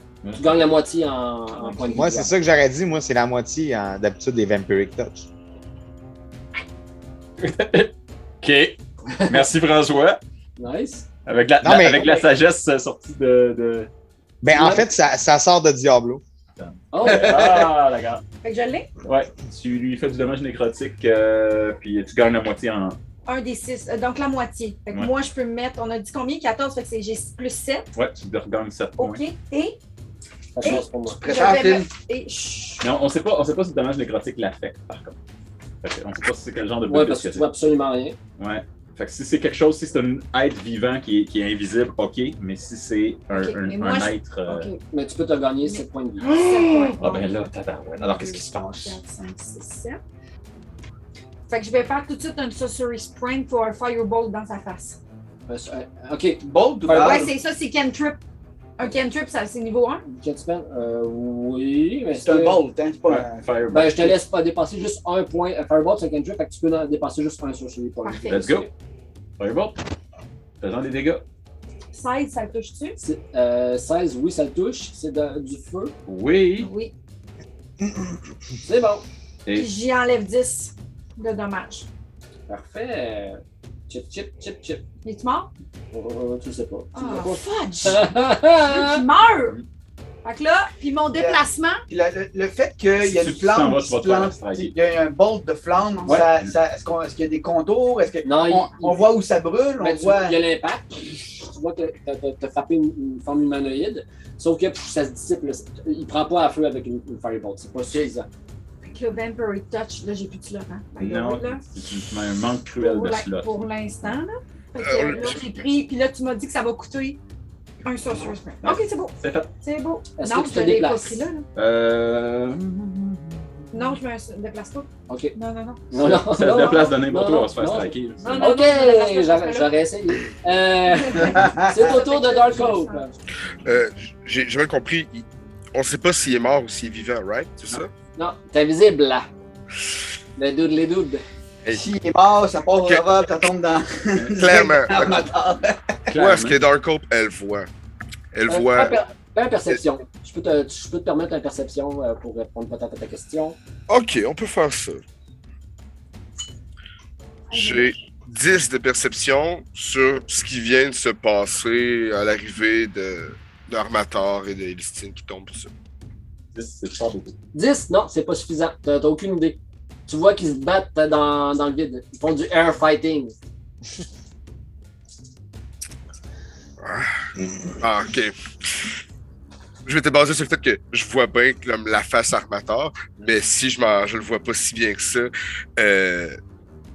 Tu gagnes la moitié en, en points de vie. Moi, c'est ça que j'aurais dit. Moi, c'est la moitié hein, d'habitude des Vampiric Touch. OK. Merci, François. Nice. Avec la, Non, la- mais- avec la sagesse euh, sortie de. de... Ben, en fait, ça, ça sort de Diablo. Oh! Ah, d'accord. Fait que je l'ai? Ouais, tu lui fais du dommage nécrotique, euh, puis tu gagnes la moitié en. Un des six, euh, donc la moitié. Fait que Ouais. moi, je peux me mettre, on a dit combien? 14, fait que c'est- j'ai plus 7. Ouais, tu regagnes 7 points. OK. Et. La et chance pour moi. je Préfère vais Phil. me- et chut, Mais on, on sait pas, on sait pas si le dommage nécrotique l'affecte, par contre. Fait que on sait pas si c'est quel genre de Ouais, build parce que que tu vois absolument rien. c'est. Ouais. Fait que si c'est quelque chose, si c'est un être vivant qui est, qui est invisible, ok, mais si c'est un, Ok, un- mais moi, un je- être. euh, Ok. Mais tu peux te gagner 7 points de vie. Hein? Ah ben là, t'attends, ouais. Alors qu'est-ce qui se passe? 4, 5, 6, 7. Fait que je vais faire tout de suite un Sorcery Spring pour un Firebolt dans sa face. Euh, euh, ok. Bold ou ouais, c'est ça, c'est Cantrip. Un Cantrip, ça, c'est niveau 1. Euh, oui, mais C'est un bolt, hein, c'est pas un fireball. Ben, je te laisse pas dépasser juste un point. Euh, Fireball, c'est un cantrip, fait que tu peux en dépasser juste un sur celui points. Parfait. Let's go! Fireball! Faisons des dégâts. 16, ça touche-tu? C'est- euh, 16, oui, ça le touche. C'est de- du feu. Oui! Oui. C'est bon. Puis j'y enlève 10 de dommages. Parfait. Chip, chip, chip, chip. Il est mort? Euh, tu sais pas. Tu Ah, sais pas. fudge! Je veux qu'il meurt! Fait que là, puis mon déplacement, Puis la- le, le fait qu'il y a Si une tu t'en flamme vas, qui tu vas se te faire plante, striker. il y a un bolt de flamme, Ouais. ça- ça- est-ce qu'on- est-ce qu'il y a des contours? Est-ce que Non, il- on, on voit où ça brûle? Ben, on tu- voit... Il y a l'impact. Tu vois que t'as- t'as t'as frappé une, une forme humanoïde. Sauf que pff, ça se dissipe. là. Il prend pas à feu avec une, une fireball. C'est pas suffisant. fait que le Vampiric Touch, là, j'ai plus de slot, hein? By the Non, way, là. c'est un manque cruel Pour de la- slot. Pour l'instant, là. Fait que euh, là, j'ai pris, puis là, tu m'as dit que ça va coûter un sorcerer spring. Ok, c'est beau. C'est fait. C'est beau. Est-ce Non, que tu te je l'ai pas déplaces? pris là, là. Euh. Non, je me déplace pas. Ok. Non, non, non. Non, non. Ça se déplace de non, n'importe où, on va non, se faire non. striker. Non, non, non, ok, je me déplace pas, je j'aurais reste là. j'aurais essayé. Euh, c'est au tour de Dark Hope. Euh, J'ai j'ai mal compris. il- On sait pas s'il est mort ou s'il est vivant, right? C'est ça? Non, t'es invisible là. Le doud, les doudes. S'il est mort, ça part au Que- revoir, ça tombe dans. Clairement. dans le matard. Où est-ce que Dark Hope, elle voit? Elle Euh, voit. fais un per- fais un perception. Je peux, te, je peux te permettre un perception euh, pour répondre peut-être à ta question. Ok, on peut faire ça. J'ai 10 de perception sur ce qui vient de se passer à l'arrivée de d'Armator et de Elistine qui tombent dessus. 10, non, c'est pas suffisant. T'as t'as aucune idée. Tu vois qu'ils se battent dans, dans le vide. Ils font du air fighting. Ah, ok. Je m'étais basé sur le fait que je vois bien que, comme, la face Armator, mais si je, m'en- je le vois pas si bien que ça, euh,